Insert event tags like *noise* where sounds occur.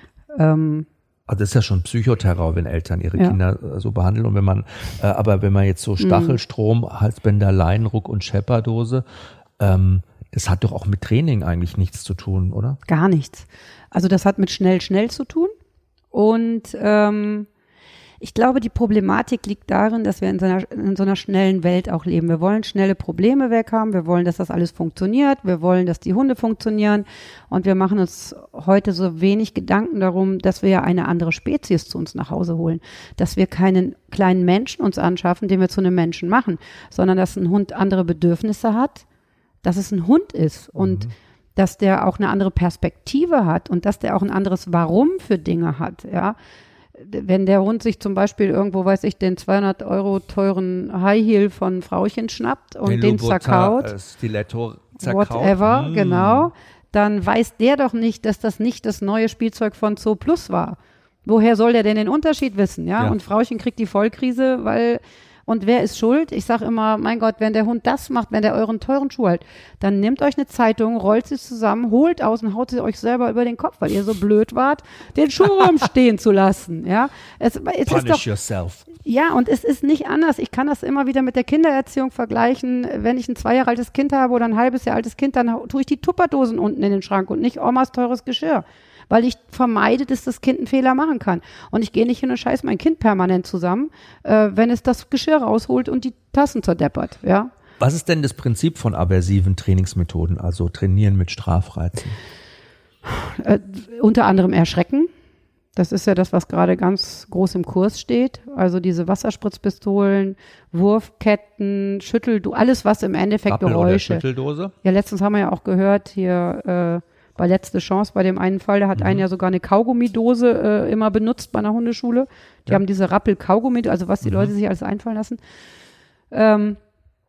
ja. Ähm, also das ist ja schon Psychoterror, wenn Eltern ihre ja. Kinder äh, so behandeln. Und wenn man, äh, aber wenn man jetzt so mhm. Stachelstrom, mhm. Halsbänder, Leinruck und Schepperdose, ähm, das hat doch auch mit Training eigentlich nichts zu tun, oder? Gar nichts. Also das hat mit schnell, schnell zu tun. Und ähm, ich glaube, die Problematik liegt darin, dass wir in so, einer, in so einer schnellen Welt auch leben. Wir wollen schnelle Probleme weg haben. Wir wollen, dass das alles funktioniert. Wir wollen, dass die Hunde funktionieren. Und wir machen uns heute so wenig Gedanken darum, dass wir ja eine andere Spezies zu uns nach Hause holen. Dass wir keinen kleinen Menschen uns anschaffen, den wir zu einem Menschen machen, sondern dass ein Hund andere Bedürfnisse hat, dass es ein Hund ist. Und mhm dass der auch eine andere Perspektive hat und dass der auch ein anderes Warum für Dinge hat, ja. Wenn der Hund sich zum Beispiel irgendwo, weiß ich, den 200 Euro teuren High Heel von Frauchen schnappt und den, den zerkaut, Stiletto zerkaut, whatever, mm. genau, dann weiß der doch nicht, dass das nicht das neue Spielzeug von Zoo Plus war. Woher soll der denn den Unterschied wissen, ja? ja. Und Frauchen kriegt die Vollkrise, weil und wer ist schuld? Ich sage immer, mein Gott, wenn der Hund das macht, wenn der euren teuren Schuh hält, dann nehmt euch eine Zeitung, rollt sie zusammen, holt aus und haut sie euch selber über den Kopf, weil ihr so blöd wart, den Schuh rumstehen *laughs* zu lassen. Ja, es, es Punish ist doch, yourself. Ja, und es ist nicht anders. Ich kann das immer wieder mit der Kindererziehung vergleichen. Wenn ich ein zwei Jahre altes Kind habe oder ein halbes Jahr altes Kind, dann tue ich die Tupperdosen unten in den Schrank und nicht Omas teures Geschirr weil ich vermeide, dass das Kind einen Fehler machen kann. Und ich gehe nicht hin und scheiß mein Kind permanent zusammen, äh, wenn es das Geschirr rausholt und die Tassen zerdeppert, ja. Was ist denn das Prinzip von aversiven Trainingsmethoden, also trainieren mit Strafreizen? Äh, unter anderem erschrecken. Das ist ja das, was gerade ganz groß im Kurs steht. Also diese Wasserspritzpistolen, Wurfketten, Schüttel, alles was im Endeffekt Rappel Geräusche. Schütteldose? Ja, letztens haben wir ja auch gehört hier äh, bei letzte Chance bei dem einen Fall, der hat mhm. einen ja sogar eine Kaugummidose äh, immer benutzt bei einer Hundeschule. Die ja. haben diese Rappel-Kaugummi, also was die mhm. Leute sich alles einfallen lassen. Ähm,